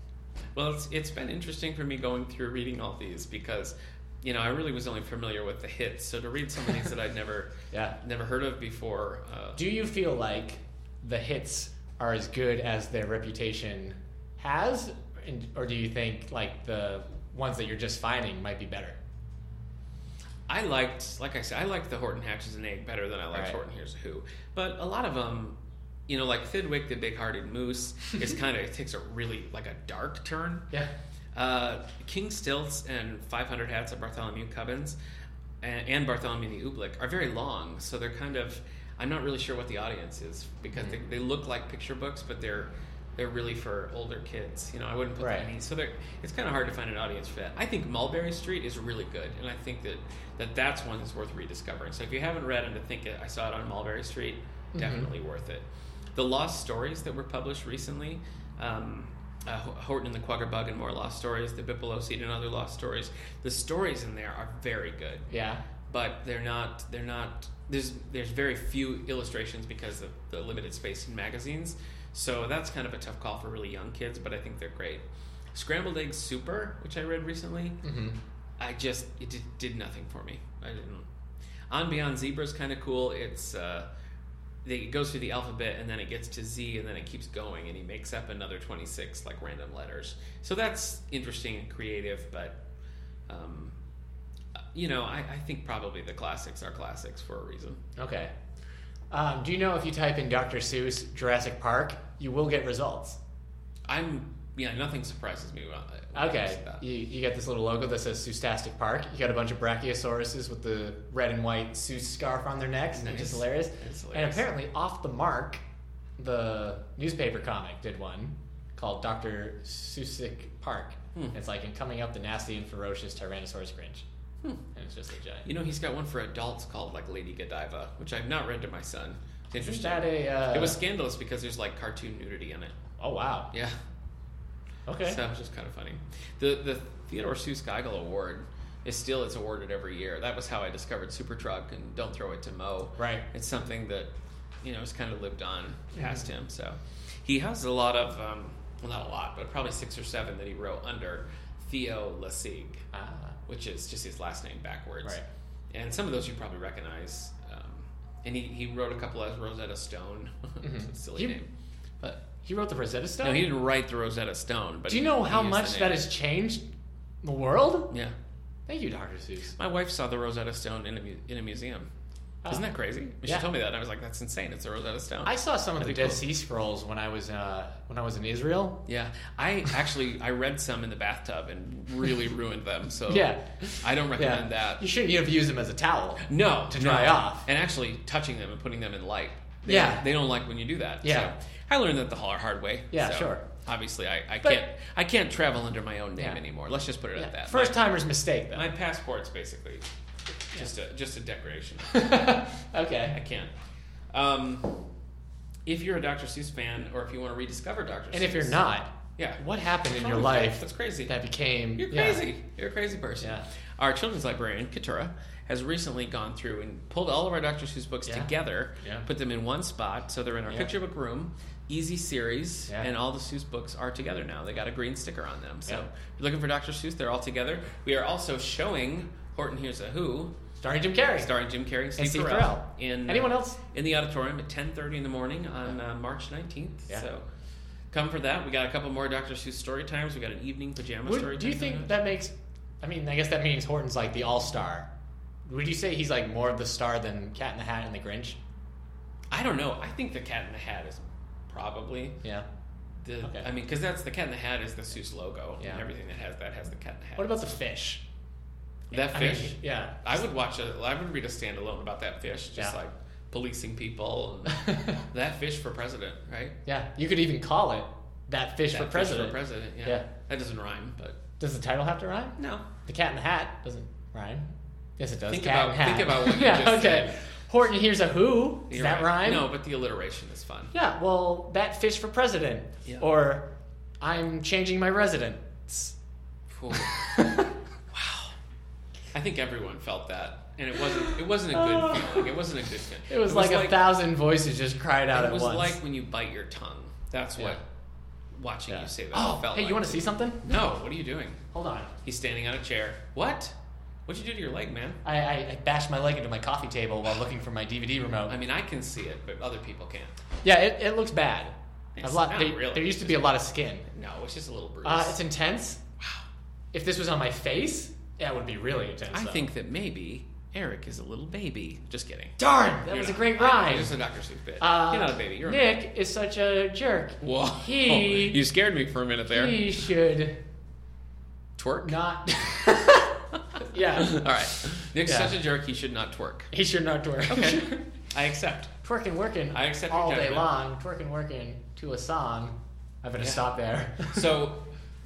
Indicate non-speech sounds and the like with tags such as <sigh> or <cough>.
Well, it's, it's been interesting for me going through reading all these because, you know, I really was only familiar with the hits. So to read some of these that I'd never <laughs> yeah. never heard of before, uh, Do you feel like the hits are as good as their reputation has, and, or do you think like the ones that you're just finding might be better? I liked, like I said, I liked the Horton Hatches and Egg better than I liked Right. Horton Here's a Who. But a lot of them, you know, like Thidwick the Big Hearted Moose <laughs> is kind of, it takes a really, like a dark turn. Yeah. Uh, King Stilts and 500 Hats of Bartholomew Cubbins and, and Bartholomew the Oobleck are very long, so they're kind of. I'm not really sure what the audience is because Mm-hmm. they, they look like picture books, but they're they're really for older kids. You know, I wouldn't put Right. them in. So they're, it's kind of hard to find an audience for that. I think Mulberry Street is really good, and I think that, that that's one that's worth rediscovering. So if you haven't read and I think I saw it on Mulberry Street, definitely worth it. The lost stories that were published recently, um, uh, Ho- Horton and the Quagga and more lost stories, the Bippolo Seed and other lost stories. The stories in there are very good, Yeah. but they're not. They're not. There's there's very few illustrations because of the limited space in magazines. So that's kind of a tough call for really young kids, but I think they're great. Scrambled Eggs Super, which I read recently, Mm-hmm. I just it did, did nothing for me. I didn't. On Beyond Zebra is kind of cool. It's uh, they, it goes through the alphabet and then it gets to Z and then it keeps going and he makes up another twenty six like random letters. So that's interesting and creative, but um, uh, you know I, I think probably the classics are classics for a reason. Okay. Um, do you know if you type in Dr. Seuss Jurassic Park, you will get results? I'm yeah, nothing surprises me. When I, when I Okay, see that. you, you get this little logo that says Sustastic Park. You got a bunch of brachiosauruses with the red and white Seuss scarf on their necks, and it's just Nice. hilarious. It's And hilarious. apparently, off the mark, the newspaper comic did one called Doctor Susick Park. Hmm. It's like in coming up the nasty and ferocious Tyrannosaurus Grinch, Hmm. and it's just a giant. You know, he's got one for adults called like Lady Godiva, which I've not read to my son. It's Isn't interesting. that a? Uh, it was scandalous because there's like cartoon nudity in it. Oh wow. Yeah. Okay. So it's just kind of funny. The the Theodore Seuss Geigel Award is still it's awarded every year. That was how I discovered Supertruck and Don't Throw It to Mo. right. It's something that you know has kind of lived on past him. So he has a lot of um, well, not a lot, but probably six or seven that he wrote under Theo Lessig, Ah. which is just his last name backwards. Right. And some of those you probably recognize. Um, and he, he wrote a couple as Rosetta Stone, <laughs> Mhm. silly He- name. But He wrote the Rosetta Stone. no, he didn't write the Rosetta Stone. But Do you he- know he how used the much that name. has changed the world? Yeah. Thank you, Doctor Seuss. My wife saw the Rosetta Stone in a, mu- in a museum. Isn't Ah. that crazy? She Yeah. told me that, and I was like, "That's insane! It's a Rosetta Stone." I saw some of the That'd be Dead cool. Sea Scrolls when I was uh, when I was in Israel. yeah, I actually I read some in the bathtub and <laughs> really ruined them. So Yeah, I don't recommend yeah. that. You shouldn't have used them as a towel. No, To dry no. off. and actually touching them and putting them in light. They, Yeah. they don't like when you do that. Yeah. so I learned that the har- hard way. Yeah, so sure. Obviously, I, I But- can't I can't travel under my own name Yeah. anymore. Let's just put it Yeah. at that. First my, timer's mistake <laughs> though. my passport's basically just a just a decoration. I okay. can't. Um, if you're a Dr. Seuss fan, or if you want to rediscover Dr. And Seuss, if you're not, yeah, what happened in your Oh, life That's crazy. that became you're yeah. crazy. You're a crazy person. Yeah. Our children's librarian Katura has recently gone through and pulled all of our Dr. Seuss books Yeah. together, Yeah. put them in one spot, so they're in our Yeah. picture book room. Easy series, Yeah. and all the Seuss books are together now. They got a green sticker on them. So Yeah. if you're looking for Dr. Seuss, they're all together. We are also showing Horton Hears a Who, Starring Jim Carrey. starring Jim Carrey and Steve, and Steve Carell. Carell. In, uh, Anyone else? in the auditorium at 10.30 in the morning on uh, march 19th Yeah. so come for that we got a couple more dr seuss story times we got an evening pajama Would- story do you time think coming up. that makes? I mean, I guess that means Horton's like the all star. Would you say he's like more of the star than Cat in the Hat and the Grinch? i don't know i think the cat in the hat is probably Yeah. the Okay. i mean because that's the cat in the hat is the seuss logo Yeah. and everything that has that has the cat in the hat What about the fish? that I mean, fish yeah. I would watch a. I would read a standalone about that fish, just Yeah. like policing people. And <laughs> that fish for president, right? yeah. You could even call it that fish That for fish president. for president. Yeah. Yeah. that doesn't rhyme, but Does the title have to rhyme? no, The Cat in the Hat doesn't rhyme. Yes, it does. Think Cat in about- the Hat. think about what <laughs> you yeah, just okay. said. Horton hears a who. Does You're that right. rhyme? No, but the alliteration is fun. Yeah. Well, that fish for president. Yeah. Or I'm changing my residence. <laughs> Cool. I think everyone felt that, and it wasn't. It wasn't a good feeling. It wasn't a good feeling. Uh. It was, like, a thousand voices just cried out It at was once. like when you bite your tongue. That's what Yeah. watching Yeah. you say that oh, felt. hey, like. you want to see something? No, what are you doing? Hold on. He's standing on a chair. What? What'd you do to your leg, man? I, I, I bashed my leg into my coffee table while looking for my DVD remote. I mean, I can see it, but other people can't. yeah, it, it looks bad. It's a lot. not they- really. There used to be a lot of skin. No, it's just a little bruise. Uh, it's intense. Wow. If this was on my face, that would be really intense. I though. think that maybe Eric is a little baby. Just kidding. Darn, that You're was a not. great I- rhyme. You're just a Dr. Seuss bit. Uh, you're not a baby. You're a Nick is such a jerk. Whoa. He- <laughs> you scared me for a minute there. He should <laughs> twerk? not. <laughs> yeah, <laughs> All right. Nick's Yeah. such a jerk, he should not <laughs> twerk. he should not twerk. Okay. I accept. <laughs> twerking, working. I accept your all day judgment. long. Twerking, working to a song. I better Yeah. stop <laughs> there. So,